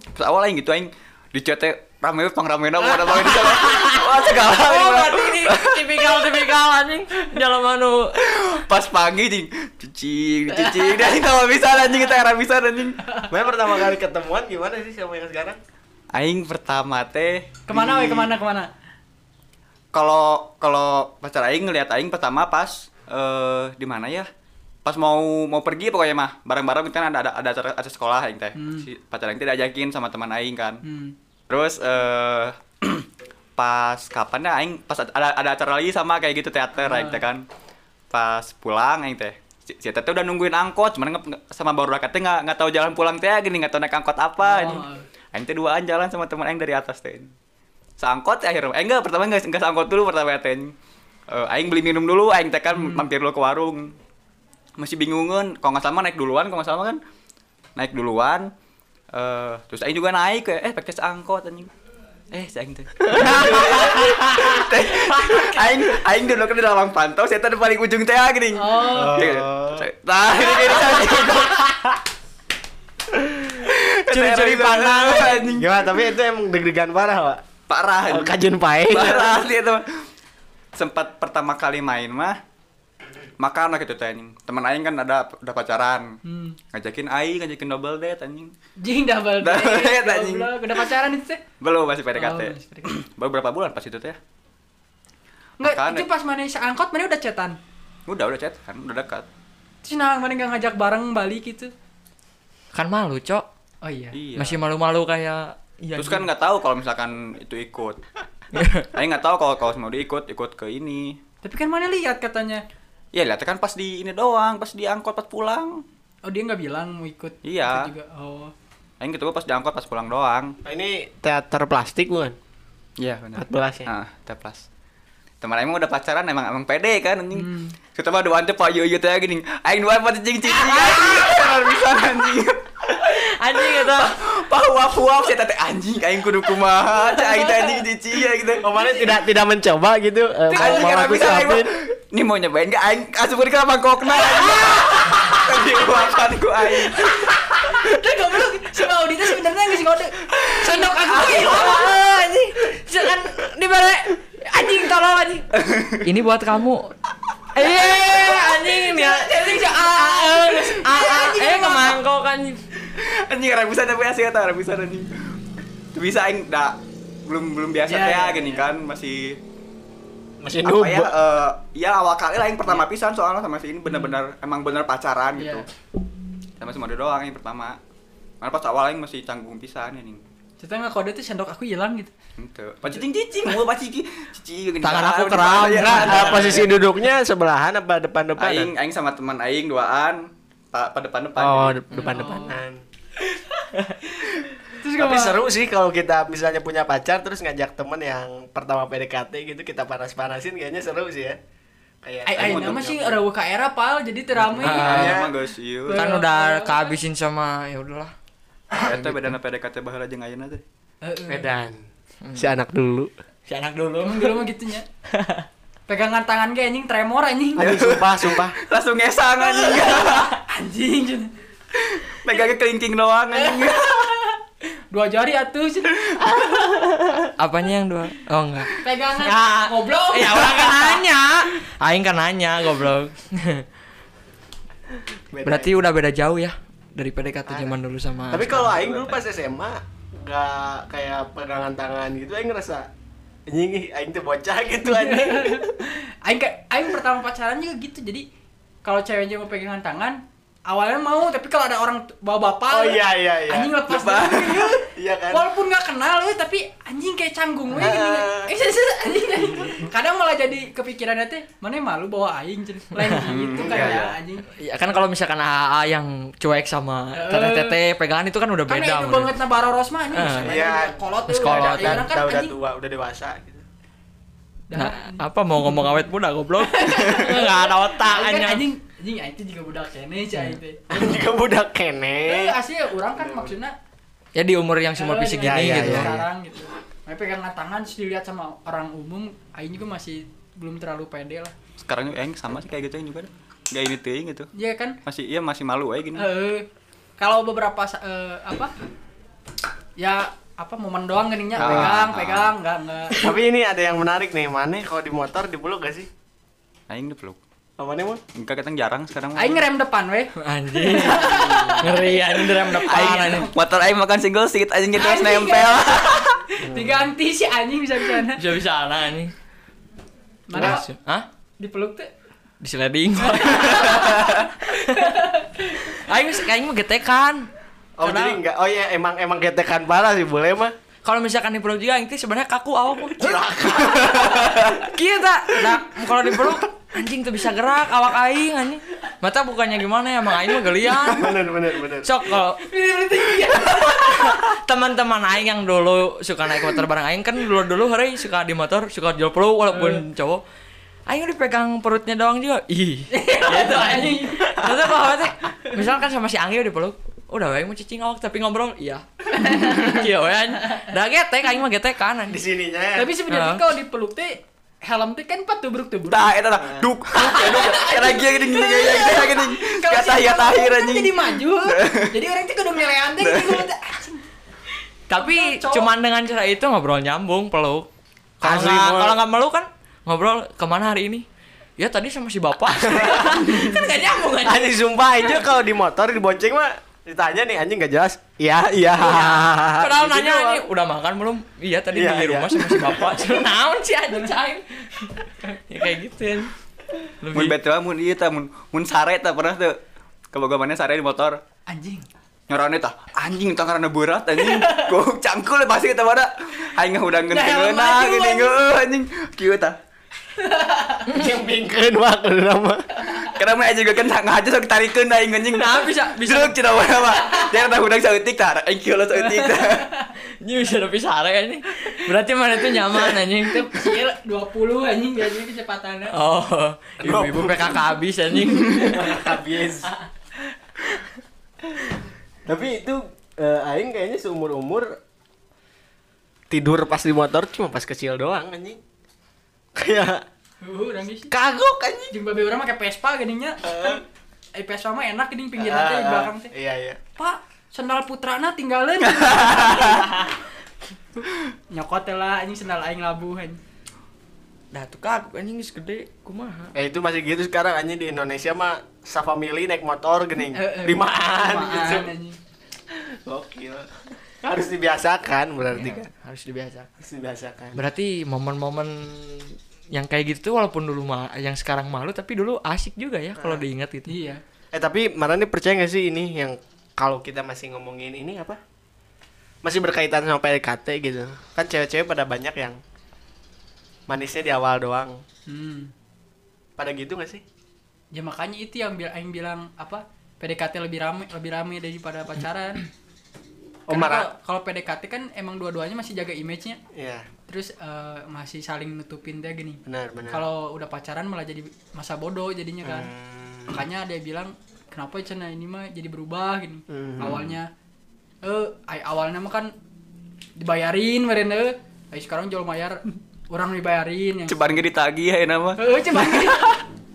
Pas awal aing gitu aing di chat teh rame pang rame apa ada di sana. Wah segala aing Oh, malu. berarti ini tipikal-tipikal anjing dalam anu Pas pagi anjing cuci, cuci dan aing tahu bisa anjing kita era bisa anjing. Memang pertama kali ketemuan gimana sih sama yang sekarang Aing pertama teh Kemana, di- Wak? Kemana, kemana? kalau kalau pacar aing ngelihat aing pertama pas eh di mana ya? Pas mau mau pergi pokoknya mah bareng-bareng kan ada ada ada acara, acara sekolah aing teh. Hmm. Si pacar aing teh diajakin sama teman aing kan. Hmm. Terus eh pas kapan ya aing pas ada ada acara lagi sama kayak gitu teater aing teh kan. Pas pulang aing teh si si Eta teh udah nungguin angkot, cuman nge- nge- sama baru rakyat teh nggak nggak tahu jalan pulang teh gini nggak tahu naik angkot Oh. apa ini. Aing teh duaan jalan sama teman aing dari atas teh. Sangkot teh akhirnya. Eh enggak, pertama enggak enggak sangkot dulu pertama teh. Eh, aing beli minum dulu, aing teh kan mampir dulu ke warung. Masih bingungan, kalau nggak salah mah naik duluan, kalau nggak salah mah kan naik duluan eh terus aing juga naik kayak eh pakai angkot anjing eh si aing teh Teh, aing aing dulu kan di lawang pantau saya teh di paling ujung teh gini Oh. nah ini gini saya Curi-curi panang anjing Gimana? Tapi itu emang deg-degan parah, Pak. parah Oh, anjing. Kajun pae. Parah sih teman. Sempat pertama kali main mah makan lah gitu teh anjing. Teman aing kan ada udah pacaran. Hmm. Ngajakin aing, ngajakin double date anjing. Jing double date. Double date, anjing. goblok. Udah pacaran itu teh. Belum masih PDKT. Oh, masih PDKT. Baru berapa bulan pas itu teh? Enggak, Makan, itu eh. pas mana seangkot mana udah cetan. Udah udah chat kan, udah dekat. Terus nah mana nggak ngajak bareng balik gitu. kan malu cok Oh iya. Iya. masih malu-malu kayak iya, Terus kan iya. nggak tahu kalau misalkan itu ikut. Aing nggak tahu kalau kalau mau diikut, ikut ke ini. Tapi kan mana lihat katanya. Ya lihat kan pas di ini doang, pas diangkut pas pulang. Oh dia nggak bilang mau ikut. Iya. Ikut juga. Oh. Aing ketemu pas diangkut pas pulang doang. Ini teater plastik bukan? Iya benar. 14 ya? Ah, teplas. Teman aing mah udah pacaran emang emang pede kan anjing. Hmm. Kita mah doan teh payu ieu teh gini. Aing doan mah cicing cicing anjing. Tenar bisa anjing. anjing itu Pah waf waf saya teh anjing aing kudu kumaha teh aing teh anjing cicing ya gitu. Kemarin tidak tidak mencoba gitu eh, mau Anjing mau kenapa aku bisa aing mah. siapin. Ini mau nyobain Ah, enggak aing asupkeun ka mangkokna anjing. Tadi kuatan ku aing. Tapi goblok si Maudita sebenarnya nggak sih ngode. Sendok aku Ah, iya. hilang anjing. Jangan dibalik. Anjing tolong anjing. ini buat kamu Eh anjing dia. Anjing si Aan. ah, eh kemangkok kan Anjing rebusan tapi asli eta rebusan anjing. Tuh bisa aing da belum belum biasa Iya, teh iya, gini kan masih Masih apa ya nubuk. eh, ya awal kali lah yang pertama pisan soalnya sama si ini bener-bener emang bener pacaran gitu Iya. sama si Mode doang yang pertama karena pas awal yang masih canggung pisan ya nih Cerita nggak kode tuh sendok aku hilang gitu. itu pacicing cicing mau paciki cici gini. Tangan Ah, aku di kram. mana ya? Nah, eh, posisi duduknya sebelahan apa aing depan-depanan? aing sama teman aing duaan pa, pa depan depan Oh, de- depan-depanan. Terus Tapi gimana? seru sih kalau kita misalnya punya pacar terus ngajak temen yang pertama PDKT gitu kita panas-panasin kayaknya seru sih ya. Kayak Ai ai Aing mau nama jawab. sih ada WKR pal jadi terame. Ah. Iya, mah geus ieu. kan udah kehabisin sama ya udahlah Eta bedana PDKT baheula jeung ayeuna teh. Medan. Si anak dulu. si anak dulu Emang dulu mah gitunya. Pegangan tangan ge anjing tremor anjing. Aduh, sumpah, sumpah. Langsung ngesang anjing. Anjing. Megangnya kelingking doang anjing. Dua jari atuh sih. apanya yang dua oh enggak Pegangan. Ya. Goblok. ya orang kan nanya aing kan nanya goblok Beda. berarti udah beda jauh ya dari PDKT zaman dulu sama Tapi kalau aing dulu pas SMA nggak kayak pegangan tangan gitu aing ngerasa anjing ih, aing tuh bocah gitu anjing. Aing kayak aing pertama pacaran juga gitu. Jadi kalau ceweknya mau pegangan tangan, awalnya mau tapi kalau ada orang t- bawa Oh, bapak iya, iya, iya. anjing lepas Lepas. dulu, ya. Iya kan? walaupun nggak kenal ya, tapi anjing kayak canggung we, gini, Ah. eh, sis, sis, anjing, anjing. kadang malah jadi kepikirannya teh mana malu bawa aing jadi lain gitu Iya, kayak iya. anjing ya kan kalau misalkan AA yang cuek sama Eh. teteh-teteh pegangan itu kan udah beda kan itu menurut- banget nah Baroros mah anjing Ah. sama Iya. aja, kolot Terus tuh, kolot, ada- Udah, ada kan udah, udah anjing. tua, udah dewasa gitu. Nah, apa mau ngomong awet muda goblok? Enggak ada otak Aing kan anjing. anjing anjing aing teh juga budak kene cai Hmm. aing teh Juga budak kene. Eh, asli orang kan maksudnya Ya di umur yang semua eh, fisik dengan iya, gini ya, gitu. ya, ya. Sekarang gitu. Tapi pegangan tangan terus dilihat sama orang umum, aing juga masih belum terlalu pede lah. Sekarang juga aing sama sih kayak gitu aing juga. Gak ini teuing gitu. Iya kan? Masih iya masih malu aja gini. Eh, kalau beberapa sa- eh, apa? Ya apa momen doang geningnya Ah, pegang, ah. pegang, enggak enggak. Tapi ini ada yang menarik nih, mana kalau di motor dipeluk gak sih? Aing dipeluk. Apa nih, Mon? Enggak kita jarang sekarang. mah. Aing ngerem depan weh. Anjing. Ngeri anjing di rem depan anjing. motor aing makan single seat anjing gitu terus Anjing, nempel. Hmm. Diganti si anjing bisa bisana Bisa bisa anak anjing. Mana Terus, Hah? dipeluk tuh? Di sliding. Aing aing mah getekan. Oh, Karena- jadi enggak. Oh iya, emang emang getekan parah sih, boleh mah. Kalau misalkan di peluk juga aing teh sebenarnya kaku awak mah. Kita nah kalau di peluk anjing tuh bisa gerak awak aing anjing. Mata bukannya gimana ya, emang aing mah gelian. Bener, bener, bener. Sok kalau teman-teman aing yang dulu suka naik motor bareng aing kan dulu dulu hari suka di motor suka jual peluk walaupun cowok aing dipegang perutnya doang juga ih Itu anjing. terus kalau teh misalkan sama kan si Anggi udah peluk udah aing mau cicing awak tapi ngobrol iya iya we anjing da getek aing mah getek kan di anjing sininya Tapi Ah. sebenarnya kalau dipeluk teh helm teh kan pat tubruk-tubruk. Tah, itu tah, eh, duk, duk, ya, duk, ya, lagi ya, gini, gini, gini, gini, gini, gini, Kalau Kata si ya helm tahir kan anjing. Jadi maju. Jadi orang teh kudu ngelean teh gitu. Anjing. tapi Cowok. cuman dengan cara itu ngobrol nyambung peluk kalau Asli, nggak Bol. kalau nggak meluk kan ngobrol kemana hari ini ya tadi sama si bapak kan nggak nyambung anjing anjing sumpah aja kalau di motor dibonceng mah ditanya nih anjing gak jelas iya iya Padahal Gitu nanya doang. ini udah makan belum? Iya tadi Iya, di iya. rumah sama si bapak. Cuma Naon sih aja cain. ya kayak gitu ya. Mun Lebih betul, mun iya tah, mun mun sare tah pernah tuh. Kebogomannya sare di motor. Anjing. Nyorane tah, anjing tah karena berat anjing. Gok cangkul pasti kita pada. Aing ngah udah Nah, ngeuteun maju, gini ngeuh anjing. Kieu tah. anjing pingkeun waktu nama Karena mah aja gue kan nggak aja sok tarikeun aing anjing. Nah, bisa- bisa. Jeruk cina mana mah. Jangan tah udang saeutik tah. Aing kieu lo saeutik tah. ini bisa lebih sare ini. Berarti mana itu nyaman anjing. Itu kecil 20 anjing biasanya kecepatannya. Oh, ibu-ibu PKK habis anjing. habis tapi itu eh, aing kayaknya seumur umur tidur pas di motor cuma pas kecil doang anjing Iya. kayak Uh, orang geus. kagok anjing Jeung babe urang make Vespa geuninnya. Eh Ah, Vespa mah enak geuning pinggir teh di belakang teh. iya iya Pak, sandal putrana tinggalin. Nyokot teh lah anjing sandal aing labuh anjing. Dah tuh kak, anjing geus gede kumaha. Eh itu masih gitu sekarang anjing di Indonesia mah safamili naik motor gini Eh, eh, limaan gitu. limaan, anjing. Gokil. Harus dibiasakan Iya. berarti kan. Harus dibiasakan. Harus dibiasakan. Berarti momen-momen yang kayak gitu tuh walaupun dulu ma- yang sekarang malu tapi dulu asik juga ya kalau diingat gitu. Iya. Eh tapi Marani percaya gak sih ini yang kalau kita masih ngomongin ini apa? Masih berkaitan sama PDKT gitu. Kan cewek-cewek pada banyak yang manisnya di awal doang. Hmm. Pada gitu gak sih? Ya makanya itu yang bil- yang bilang apa? PDKT lebih rame lebih rame daripada pacaran. Oh, Karena Mara. kalau- kalau PDKT kan emang dua-duanya masih jaga image-nya, Iya, terus eh, masih saling nutupin dia gini. benar benar. Kalau udah pacaran malah jadi masa bodoh jadinya kan. Hmm. Makanya ada yang bilang kenapa Cina ini mah jadi berubah gini. Hmm. Awalnya eh ay- awalnya mah kan dibayarin meren eh Ay, sekarang jual bayar orang dibayarin yang Eh, Ceban ge ditagih ya nama. Heeh, coba.